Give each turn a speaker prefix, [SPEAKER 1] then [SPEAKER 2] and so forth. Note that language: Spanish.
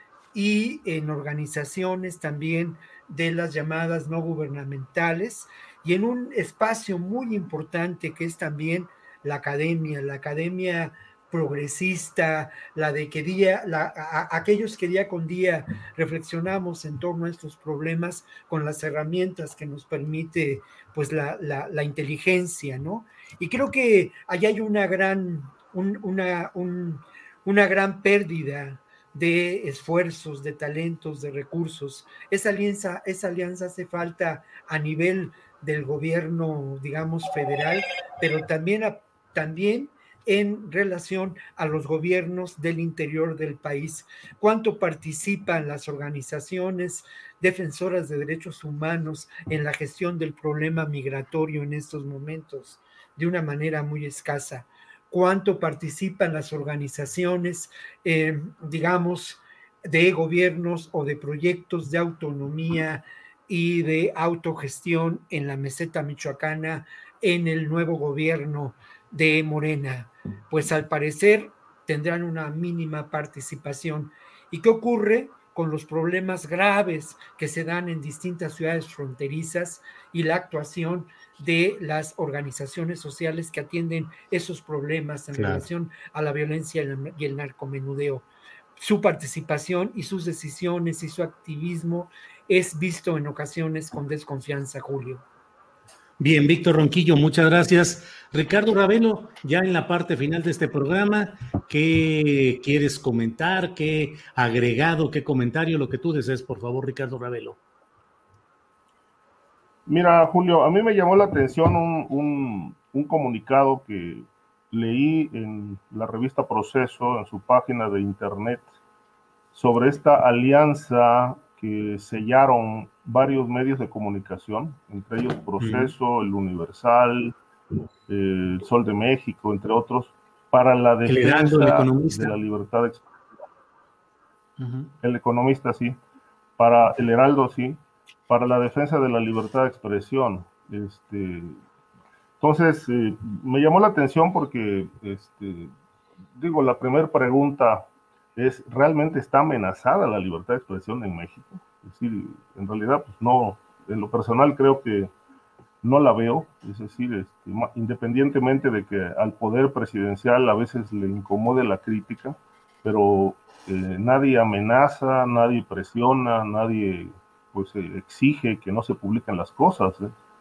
[SPEAKER 1] y en organizaciones también de las llamadas no gubernamentales y en un espacio muy importante que es también la academia, la academia progresista, la de que día, aquellos que día con día reflexionamos en torno a estos problemas con las herramientas que nos permite pues la, la inteligencia, ¿no? Y creo que allá hay una gran una, una gran pérdida de esfuerzos, de talentos, de recursos. Esa alianza, esa alianza hace falta a nivel del gobierno, digamos, federal, pero también, también en relación a los gobiernos del interior del país. ¿Cuánto participan las organizaciones defensoras de derechos humanos en la gestión del problema migratorio en estos momentos? De una manera muy escasa cuánto participan las organizaciones, eh, digamos, de gobiernos o de proyectos de autonomía y de autogestión en la meseta michoacana en el nuevo gobierno de Morena. Pues al parecer tendrán una mínima participación. ¿Y qué ocurre? con los problemas graves que se dan en distintas ciudades fronterizas y la actuación de las organizaciones sociales que atienden esos problemas en relación a la violencia y el narcomenudeo. Su participación y sus decisiones y su activismo es visto en ocasiones con desconfianza, Julio.
[SPEAKER 2] Bien, Víctor Ronquillo, muchas gracias. Ricardo Ravelo, ya en la parte final de este programa, ¿qué quieres comentar? ¿Qué agregado, qué comentario, lo que tú desees, por favor, Ricardo Ravelo?
[SPEAKER 3] Mira, Julio, a mí me llamó la atención un, un comunicado que leí en la revista Proceso, en su página de internet, sobre esta alianza que sellaron varios medios de comunicación, entre ellos Proceso, El Universal, El Sol de México, entre otros, para la defensa de la libertad de expresión. El economista, sí. Para el Heraldo, sí. Para la defensa de la libertad de expresión. Este, entonces, eh, me llamó la atención porque, este, digo, la primera pregunta es, ¿realmente está amenazada la libertad de expresión en México? Es decir, en realidad, pues no, en lo personal creo que no la veo, es decir, este, independientemente de que al poder presidencial a veces le incomode la crítica, pero eh, nadie amenaza, nadie presiona, nadie pues eh, exige que no se publiquen las cosas. ¿eh?